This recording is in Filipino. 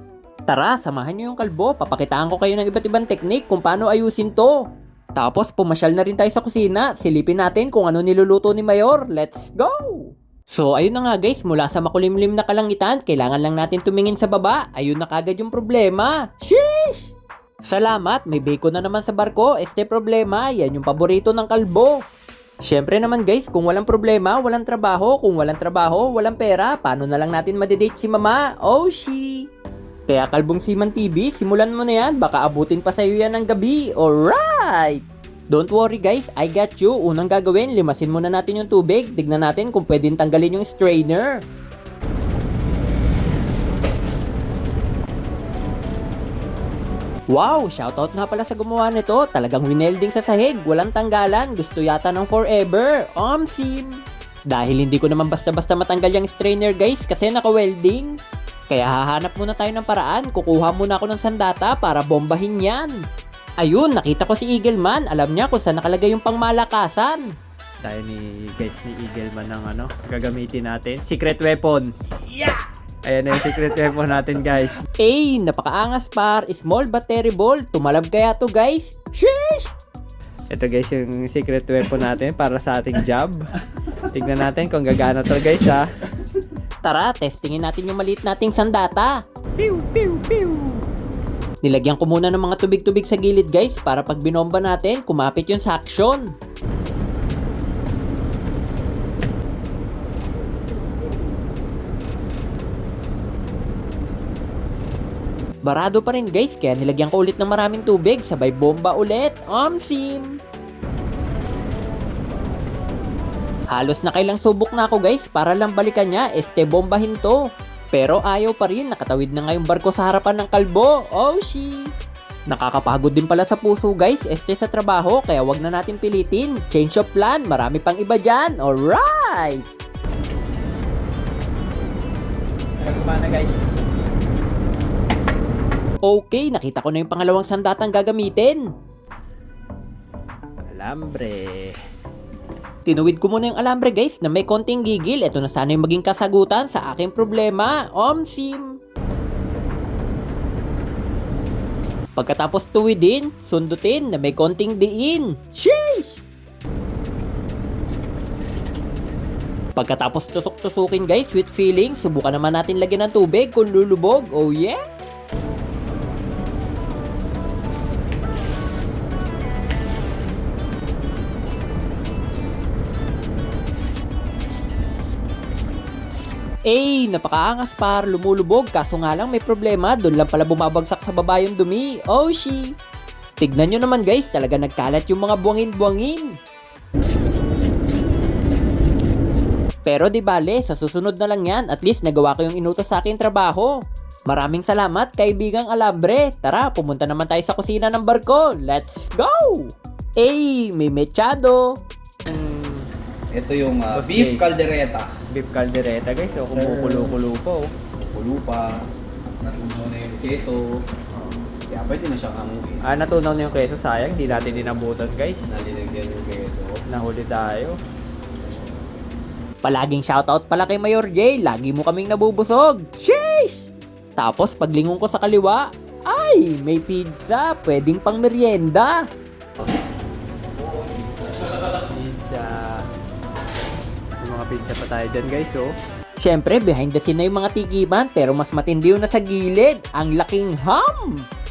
Tara, samahan nyo yung kalbo. Papakitaan ko kayo ng iba't ibang teknik kung paano ayusin to. Tapos pumasyal na rin tayo sa kusina. Silipin natin kung ano niluluto ni Mayor. Let's go! So ayun na nga guys, mula sa makulimlim na kalangitan, kailangan lang natin tumingin sa baba. Ayun na kagad yung problema. Sheesh! Salamat, may bacon na naman sa barko. Este problema, yan yung paborito ng kalbo. Siyempre naman guys, kung walang problema, walang trabaho. Kung walang trabaho, walang pera. Paano na lang natin madidate si mama? Oh, she! Kaya Kalbong Siman TV, simulan mo na yan. Baka abutin pa sa'yo yan ng gabi. Alright! Don't worry guys, I got you. Unang gagawin, limasin muna natin yung tubig. Tignan natin kung pwedeng tanggalin yung strainer. Wow! Shoutout nga pala sa gumawa nito. Talagang winelding sa sahig. Walang tanggalan. Gusto yata ng forever. Omsim! Dahil hindi ko naman basta-basta matanggal yung strainer guys kasi naka-welding. Kaya hahanap muna tayo ng paraan. Kukuha muna ako ng sandata para bombahin yan. Ayun, nakita ko si Eagleman. Alam niya kung saan nakalagay yung pangmalakasan. tayo ni guys ni Eagleman ng ano gagamitin natin secret weapon yeah ayan na yung secret weapon natin guys Eh, napakaangas par. Small but terrible. Tumalab kaya to guys. Sheesh! ito guys yung secret weapon natin para sa ating job tignan natin kung gagana to guys ha Tara, testingin natin yung maliit nating sandata. Pew, pew, pew. Nilagyan ko muna ng mga tubig-tubig sa gilid guys para pag binomba natin, kumapit yung suction. Barado pa rin guys, kaya nilagyan ko ulit ng maraming tubig, sabay bomba ulit. Omsim! Halos na kailang subok na ako guys para lang balikan niya, este bombahin to. Pero ayaw pa rin, nakatawid na nga yung barko sa harapan ng kalbo. Oh, she! Nakakapagod din pala sa puso guys, este sa trabaho, kaya wag na natin pilitin. Change of plan, marami pang iba dyan. Alright! na guys Okay, nakita ko na yung pangalawang sandatang gagamitin. alambre Tinuwid ko muna yung alambre guys na may konting gigil. Ito na sana yung maging kasagutan sa aking problema. Omsim! Pagkatapos tuwidin, sundutin na may konting diin. Sheesh! Pagkatapos tusok-tusukin guys with feeling, subukan naman natin lagyan ng tubig kung lulubog. Oh yeah! Eh, napakaangas par, lumulubog kaso nga lang may problema, doon lang pala bumabagsak sa baba yung dumi. Oh, she! Tignan nyo naman guys, talaga nagkalat yung mga buwangin-buwangin. Pero di bale, sa susunod na lang yan, at least nagawa ko yung inutos sa akin trabaho. Maraming salamat, kaibigang Alambre. Tara, pumunta naman tayo sa kusina ng barko. Let's go! Eh, may mechado. Ito yung Boss beef caldereta. Beef caldereta guys so kumukulo-kulo po Kulo pa. Natunaw na yung keso. Kaya pwede na siyang hanguin. ah natunaw na yung keso sayang di natin dinabutan guys Nalinagyan yung keso. nahuli tayo Palaging shoutout pala kay Mayor J. Lagi mo kaming nabubusog. Sheesh! Tapos paglingon ko sa kaliwa, ay, may pizza. Pwedeng pang merienda. Pizza pa tayo dyan guys oh Siyempre, behind the scene na yung mga tikiman, pero mas matindi yung nasa gilid. Ang laking ham!